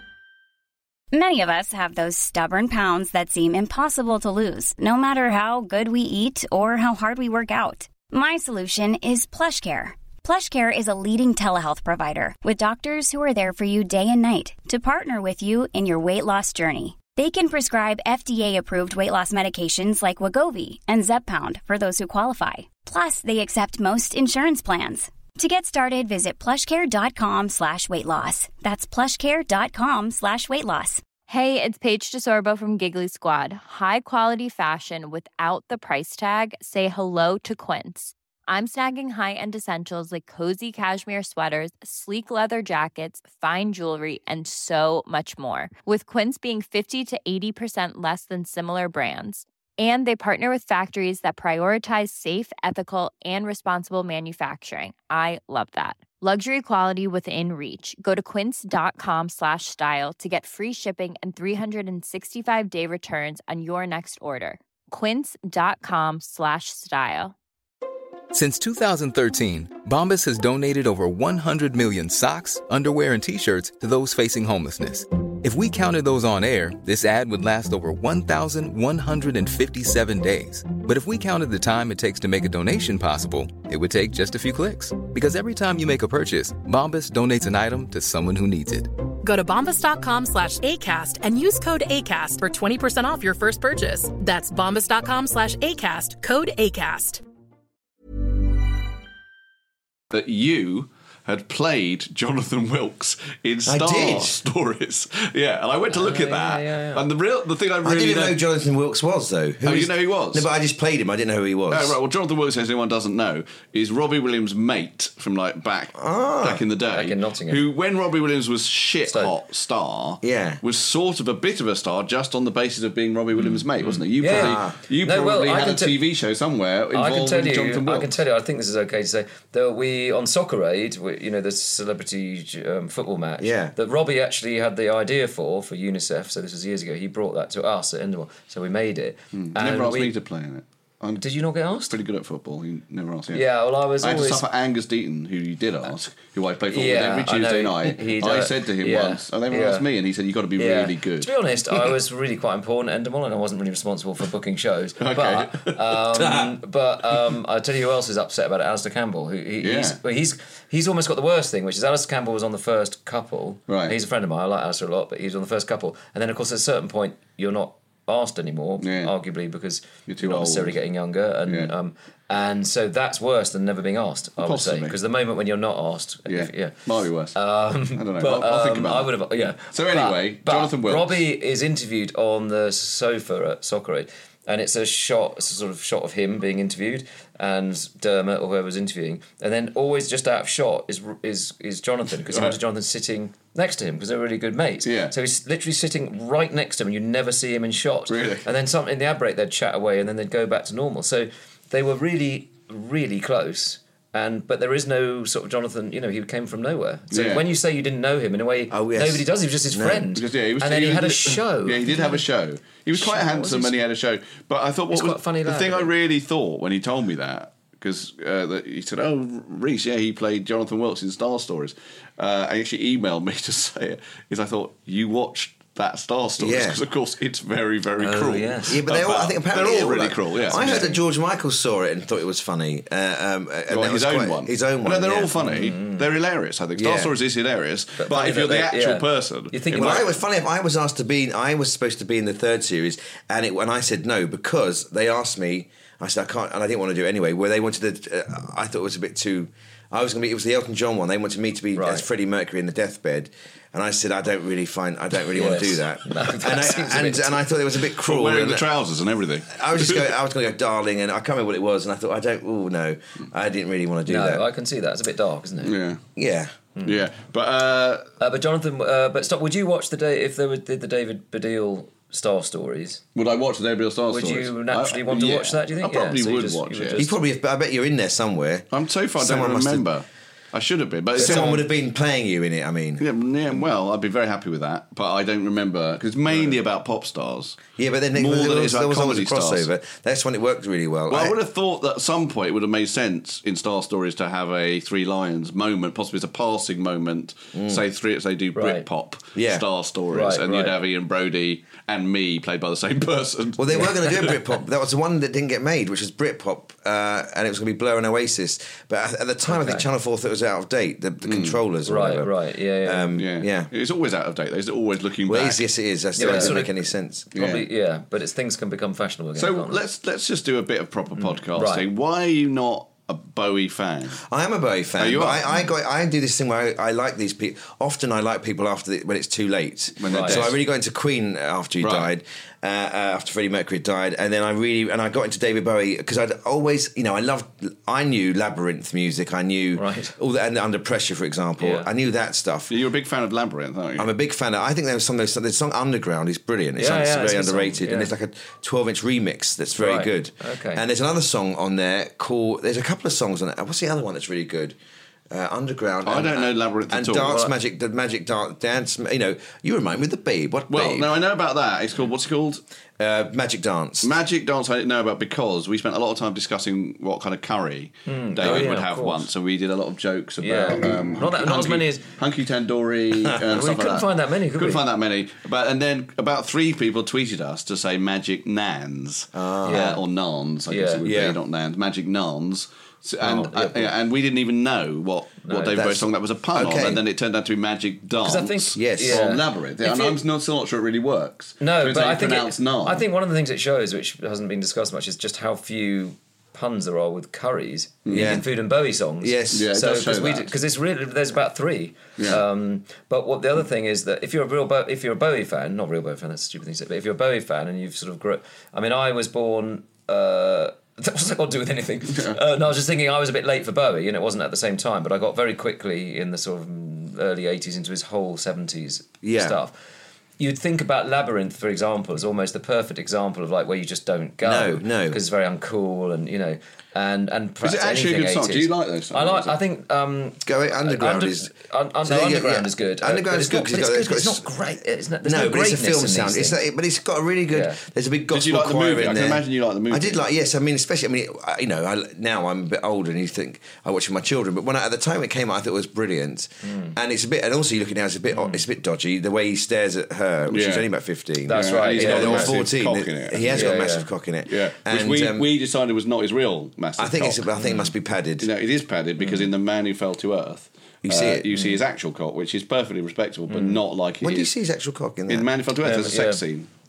Many of us have those stubborn pounds that seem impossible to lose, no matter how good we eat or how hard we work out. My solution is PlushCare. PlushCare is a leading telehealth provider with doctors who are there for you day and night to partner with you in your weight loss journey. They can prescribe FDA-approved weight loss medications like Wagovi and Zepbound for those who qualify. Plus, they accept most insurance plans. To get started, visit plushcare.com slash weight loss. That's plushcare.com slash weight loss. Hey, it's Paige DeSorbo from Giggly Squad. High quality fashion without the price tag. Say hello to Quince. I'm snagging high-end essentials like cozy cashmere sweaters, sleek leather jackets, fine jewelry, and so much more. With Quince being 50 to 80% less than similar brands. And they partner with factories that prioritize safe, ethical, and responsible manufacturing. I love that. Luxury quality within reach. Go to quince.com slash style to get free shipping and 365 day returns on your next order. Quince.com slash style. Since 2013, Bombas has donated over 100 million socks, underwear, and t shirts to those facing homelessness. If we counted those on air, this ad would last over 1,157 days. But if we counted the time it takes to make a donation possible, it would take just a few clicks. Because every time you make a purchase, Bombas donates an item to someone who needs it. Go to bombas.com slash ACAST and use code ACAST for 20% off your first purchase. That's bombas.com slash ACAST, code ACAST. that you had played Jonathan Wilkes in Star did. Oh, Stories. Yeah, and I went to look at that, and the real the thing I I really didn't even know don't- who Jonathan Wilkes was though. Who Oh, you is- know who he was? No, but I just played him. I didn't know who he was. Oh, right. Well, Jonathan Wilkes, as anyone doesn't know, is Robbie Williams' mate from like back Ah. back in the day, back in Nottingham. Who, when Robbie Williams was shit hot star, Yeah. was sort of a bit of a star just on the basis of being Robbie Mm. Williams' mate, wasn't it? You Yeah. Ah. probably you No, well, probably I had can a t- TV show somewhere I can involving tell you, Jonathan I Wilkes. can tell you. I think this is okay to say that we on Soccer Aid, we, you know, the celebrity um, football match. Yeah. That Robbie actually had the idea for for UNICEF. So this was years ago. He brought that to us at Endemol. So we made it. Hmm. And Never asked we- me to play in it. I'm Did you not get asked? Pretty good at football. You never asked. Yeah, well, I was I always- had to suffer Angus Deaton, who you did ask, who I play football Yeah, with I every Tuesday know. night. He- he I does. said to him Yeah. once, and everyone Yeah. asked me, and he said, "You got to be Yeah. really good." To be honest, I was really quite important at Endemol, and I wasn't really responsible for booking shows. But, um, but um, I tell you who else is upset about it: Alistair Campbell. Who he, Yeah. he's, well, he's he's almost got the worst thing, which is Alistair Campbell was on the first couple. Right. He's a friend of mine. I like Alistair a lot, but he was on the first couple, and then of course at a certain point you're not asked anymore, arguably because you're, too not old. necessarily getting younger, and Yeah. um, and so that's worse than never being asked. I would say Possibly. because the moment when you're not asked, Yeah. if- yeah. Might be worse. I don't know. um, But, I'll, I'll think um, about. I that. would have, yeah. So But- anyway, but Jonathan Wilkes. Robbie is interviewed on the sofa at Soccer Aid, and it's a shot, it's a sort of shot of him being interviewed, and Dermot or whoever's interviewing, and then always just out of shot is is is Jonathan because Right. sometimes Jonathan's sitting next to him because they're really good mates. Yeah. So he's literally sitting right next to him, and you never see him in shot. Really? And then some in the ad break they'd chat away, and then they'd go back to normal. So they were really, really close. And but there is no sort of Jonathan. You know, he came from nowhere. So Yeah. Oh, when you say you didn't know him in a way, yes. nobody does. He was just his No. friend. Because, yeah, he was- and then he, was had a li- show. Mm. Yeah, he did have a show. He was quite Show, handsome was and he had a show. But I thought what He's was quite a funny the lad, thing I I think. really thought when he told me that because uh, that he said, "Oh, Reese, yeah, he played Jonathan Wilkes in Star Stories." Uh, and he actually emailed me to say it is I thought you watched. That Star Stories, Yeah. because of course it's very, very Oh, cruel. yes. Yeah, but they all, I think About- apparently they're all really like- cruel. Yeah, I heard that George Michael saw it and thought it was funny. Uh, um, and Well, his that was own quite- one. His own No, one. they're yeah. all funny. They're hilarious. I think Star Yeah. Stories is hilarious, but, Mm. funny if you're that the they- actual yeah. person, You think it Well, might- I was funny. enough, I was asked to be. I was supposed to be in the third series, and it, and I said no because they asked me. I said I can't, and I didn't want to do it anyway. Where they wanted to, uh, I thought it was a bit too. I was going to be. It was the Elton John one. They wanted me to be as Freddie Mercury in the deathbed, and I said I don't really find. I don't really want to Yes. do that. No, that and I, seems a and, bit- and I thought it was a bit cruel. wearing and the trousers and everything. I was just going. I was going to go, darling, and I can't remember what it was. And I thought I don't. Oh no, I didn't really want to do no, that. I can see that. It's a bit dark, isn't it? yeah, yeah. Hmm. yeah. But uh, Uh, but Jonathan, uh, but stop. Would you watch the day if they were, did the David Baddiel Star Stories? Would I watch the Gabriel Star Would Stories? you naturally I- want to yeah, watch that, do you think? I Yeah, probably so you would just- watch you would it. just- You probably. I bet you're in there somewhere. I'm so far I Someone don't must have- remember. I should have been, but Someone would have been playing you in it. I mean. Yeah, yeah, well, I'd be very happy with that, but I don't remember because it's mainly about pop stars. Yeah, but then there, More there than it was, is there like was always a comedy stars. crossover. That's when it worked really well. Well, I, I- would have thought that at some point it would have made sense in Star Stories to have a Three Lions moment, possibly it's a passing moment. Say three, as they do Right. Britpop Hmm. Yeah. Star Stories, Right, and right. you'd have Ian Brody and me played by the same person. well, they were going to do Britpop. That was the one that didn't get made, which was Britpop, uh, and it was going to be Blur and Oasis. But at, at the time, I think Okay. Channel Four thought it was out of date. The, the controllers, or Right, whatever. right, yeah, yeah. Um, yeah. yeah. it's always out of date. They're always looking Well, back. yes, yes, it is. That but still it's doesn't sort of- make any sense. Probably, yeah. But it's things can become fashionable again. So can't they? let's let's just do a bit of Mm. proper podcasting. Right. Why are you not a Bowie fan? I am a Bowie fan. Oh, you but are? I, I, got, I do this thing where I, I like these people. Often I like people after the, when it's too late. When they're So dead. I really got into Queen after he Right. died, uh, uh, after Freddie Mercury died, and then I really and I got into David Bowie because I'd always, you know, I loved, I knew labyrinth music. I knew Right. all that, and Under Pressure, for example. Yeah. I knew that stuff. You're a big fan of Labyrinth, aren't you? I'm a big fan. Of, I think there was some of those. The song Underground is brilliant. It's, Yeah, un- it's yeah, it's a very good song, underrated, yeah. and it's like a 12 inch remix that's very Right, good. okay. And there's another song on there called. There's a couple of songs on it. What's the other one that's really good? Uh, underground. I and- don't know Labyrinth and at all. Dance Well, Magic. The Magic Dance Dance. You know, you remind me of the Babe. What well, Babe? no, I know about that. It's called what's it called? uh, Magic Dance. Magic Dance. I didn't know about because we spent a lot of time discussing what kind of curry David Oh, yeah, would of have course. once, and we did a lot of jokes about Yeah. um, Not that- not as many as- hunky tandoori. and stuff like couldn't find that many, could couldn't we? find that many. But and then about three people tweeted us to say magic nans uh, Ah. Yeah. or nans. I guess Yeah. Oh, it would Yeah. be not nans, magic nans. So- and yeah, uh, yeah, and we didn't even know what what David Bowie song that was a pun on, and then it turned out to be Magic Dance. 'Cause I think- Yes. yeah. from Labyrinth. If And it- I'm not, still not sure it really works. No, Turns but out I it's think pronounced it, Narn. I think one of the things it shows, which hasn't been discussed much, is just how few puns there are with curries Yeah. in food and Bowie songs. Yes. Yeah, it so does show because we that. because it's really there's about three. Yeah. Um, but what the other thing is that if you're a real Bo- if you're a Bowie fan, not a real Bowie fan, that's a stupid thing to say. But if you're a Bowie fan and you've sort of grew, I mean, I was born. Uh, What's that got to do with anything? Uh, no, I was just thinking I was a bit late for Bowie, and it wasn't at the same time. But I got very quickly in the sort of mm, early '80s into his whole '70s Yeah. stuff you'd think about labyrinth for example as almost the perfect example of like where you just don't go No, no. because it's very uncool and you know and and perhaps actually a anything good song? 80s. Do you like those I like songs? I think um Go underground Under- is un- un- So no, yeah, underground yeah. is good Uh, Underground but is good it's because not, but got, it's good, got- it's not great it's not, there's no, no, but it's a greatness in film these sound. It's things. like, but it's got a really good. Yeah. There's a big Did you gospel like the choir movie? in I can there. imagine you like the movie. I did like. Yes, I mean, especially. I mean, I, you know, I, now I'm a bit older, and you think I watch it with my children. But when I, at the time it came out, I thought it was brilliant. Mm. And it's a bit. And also, you look at it now, it's a bit. It's a bit dodgy. The way he stares at her, which Yeah. is only about fifteen. That's right, he's got a or massive fourteen. cock in it. He has got Yeah, a massive yeah. cock in it. Yeah, And, which we, um, we decided was not his real massive. I think cock. it's- I think it must be padded. No, it is padded because in the Man Who Fell to Earth, uh, You see it. Mm. You see his actual cock, which is perfectly respectable, but not like when his. do you see his actual cock in in that? Man Who Fell to Earth? there's a sex scene.